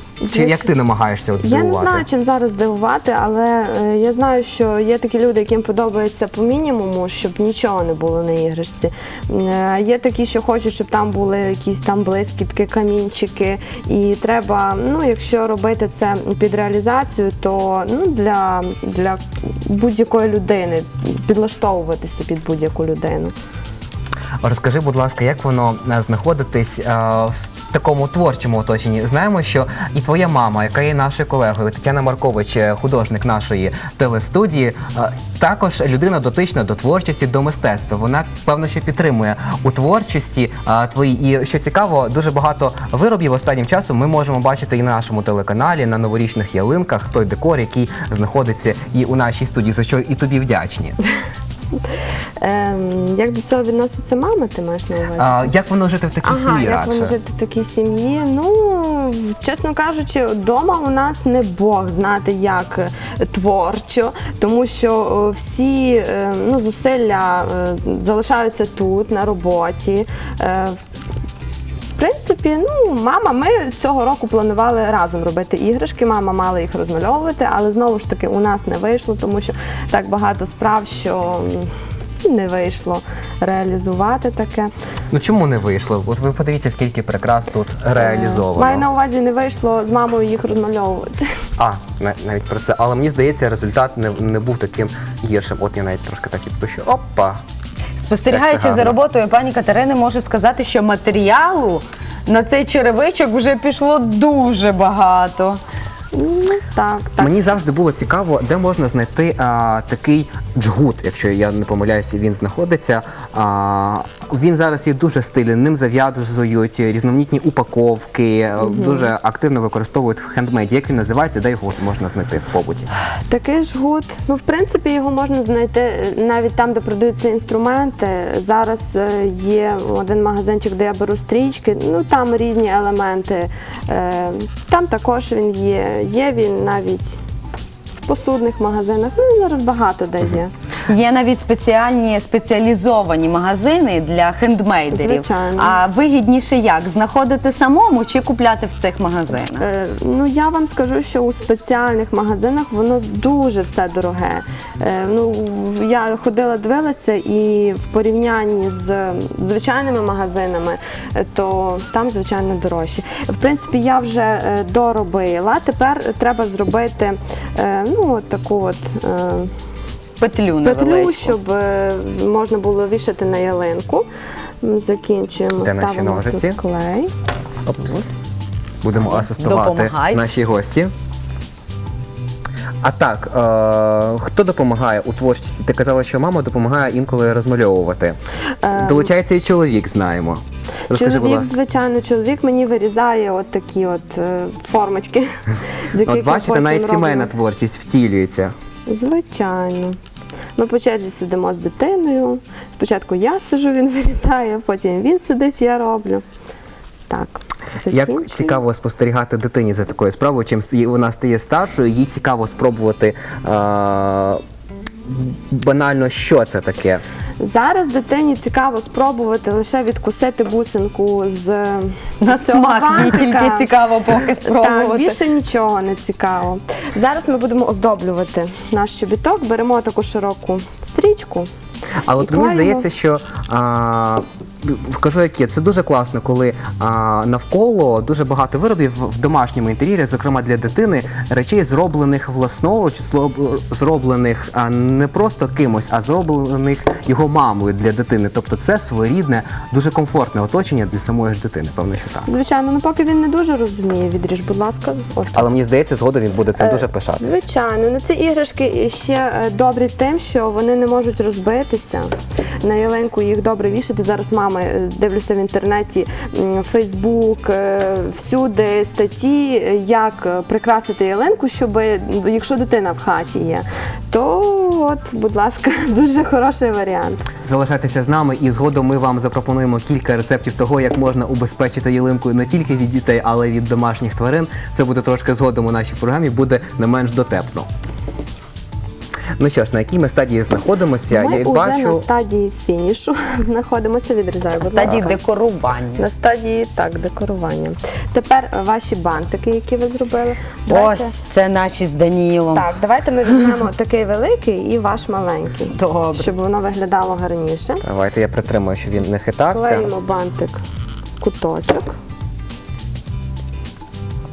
чи як ти намагаєшся от Я здивувати? не знаю, чим зараз здивувати, але е, я знаю, що є такі люди, яким подобається по мінімуму, щоб нічого не було на іграшці. Е, Є такі, що хочуть, щоб там були якісь там блискітки, камінчики. І треба, ну якщо робити це під реалізацію, то ну для, для будь-якої людини підлаштовуватися під будь-яку людину. Розкажи, будь ласка, як воно е, знаходитись е, в такому творчому оточенні? Знаємо, що і твоя мама, яка є нашою колегою, Тетяна Маркович, е, художник нашої телестудії, також людина дотична до творчості, до мистецтва. Вона певно, що підтримує у творчості твоїй. І що цікаво, дуже багато виробів останнім часом ми можемо бачити і на нашому телеканалі, на новорічних ялинках, той декор, який знаходиться і у нашій студії, за що і тобі вдячні. Ем, як до цього відноситься мама, ти маєш на увазі? А, як воно жити в такій Ага, сім'ї як радше? воно жити в такій сім'ї? Ну, чесно кажучи, вдома у нас не Бог знати, як е, творчо, тому що е, всі е, ну, зусилля е, залишаються тут, на роботі. Е, В принципі, ну, мама, ми цього року планували разом робити іграшки. Мама мала їх розмальовувати, але знову ж таки у нас не вийшло, тому що так багато справ, що не вийшло реалізувати таке. Ну чому не вийшло? От ви подивіться, скільки прикрас тут реалізовано. Маю на увазі, не вийшло з мамою їх розмальовувати. А, навіть про це. Але мені здається, результат не, не був таким гіршим. От я навіть трошки так відпущу. Опа! Спостерігаючи за роботою пані Катерини, можу сказати, що матеріалу на цей черевичок вже пішло дуже багато. Так, так. Мені завжди було цікаво, де можна знайти а, такий джгут, якщо я не помиляюся, він знаходиться. А, він зараз є дуже стильний, ним зав'язують різноманітні упаковки, дуже активно використовують в хендмейді. Як він називається, де його можна знайти в побуті? Такий жгут. Ну, в принципі, його можна знайти е, навіть там, де продаються інструменти. Зараз е, є один магазинчик, де я беру стрічки, ну там різні елементи. Е, Там також він є. Є він навіть посудних магазинах. Ну, зараз багато де є. Є навіть спеціальні спеціалізовані магазини для хендмейдерів. Звичайно. А вигідніше як знаходити самому чи купляти в цих магазинах? Е, Ну я вам скажу, що у спеціальних магазинах воно дуже все дороге. Е, Ну я ходила, дивилася, і в порівнянні з звичайними магазинами, е, то там звичайно дорожче. В принципі, я вже е, доробила. Тепер треба зробити е, ну от таку от. е, Петлю Петлю, невеличку. щоб е, можна було вішати на ялинку. М, Закінчуємо, Де наші ставимо ножиці? тут клей. Опс. Будемо асистувати Допомагай. нашій гості. А так, е, хто допомагає у творчості? Ти казала, що мама допомагає інколи розмальовувати. Долучається і чоловік, знаємо. Розкажи, будь чоловік, ласка. звичайно, чоловік мені вирізає от такі от е, формочки, з яких От я бачите, потім навіть роблю. сімейна творчість втілюється. Звичайно. Ми по черзі сидимо з дитиною. Спочатку я сижу, він вирізає, потім він сидить, я роблю. Так. Як цікаво спостерігати дитині за такою справою, чим вона стає старшою, їй цікаво спробувати е, банально, що це таке. Зараз дитині цікаво спробувати лише відкусити бусинку з На цього смак їй бантика. тільки цікаво поки Так, більше нічого не цікаво. Зараз ми будемо оздоблювати наш чобіток. Беремо таку широку стрічку. А і от мені клеїмо. здається, що а, кажу, яке це дуже класно, коли а, навколо дуже багато виробів в домашньому інтер'єрі, зокрема для дитини, речей зроблених власноруч, зроблених а, не просто кимось, а зроблених його мамою для дитини. Тобто це своєрідне, дуже комфортне оточення для самої ж дитини. Певно, що так. Звичайно, ну поки він не дуже розуміє, відріж, будь ласка. От. Але мені здається, згодом він буде Е, цим дуже пишатися. Звичайно, ну ці іграшки ще е, добрі тим, що вони не можуть розбитися. На ялинку їх добре вішати. Зараз мами е, дивлюся в інтернеті, Фейсбук, е, всюди статті, як е, прикрасити ялинку, щоб якщо дитина в хаті є, то от, будь ласка, дуже хороший варіант. Залишайтеся з нами, і згодом ми вам запропонуємо кілька рецептів того, як можна убезпечити ялинку не тільки від дітей, але й від домашніх тварин. Це буде трошки згодом у нашій програмі, буде не менш дотепно. Ну що ж, на якій ми стадії знаходимося? Ми Я вже бачу. на стадії фінішу знаходимося. Відрізаю, будь Стадії ласка. декорування. На стадії так, декорування. Тепер ваші бантики, які ви зробили. Ось це наші з Даніїлом. Так, давайте ми візьмемо такий великий і ваш маленький, Добре. щоб воно виглядало гарніше. Давайте я притримую, щоб він не хитався. Клеїмо бантик в куточок.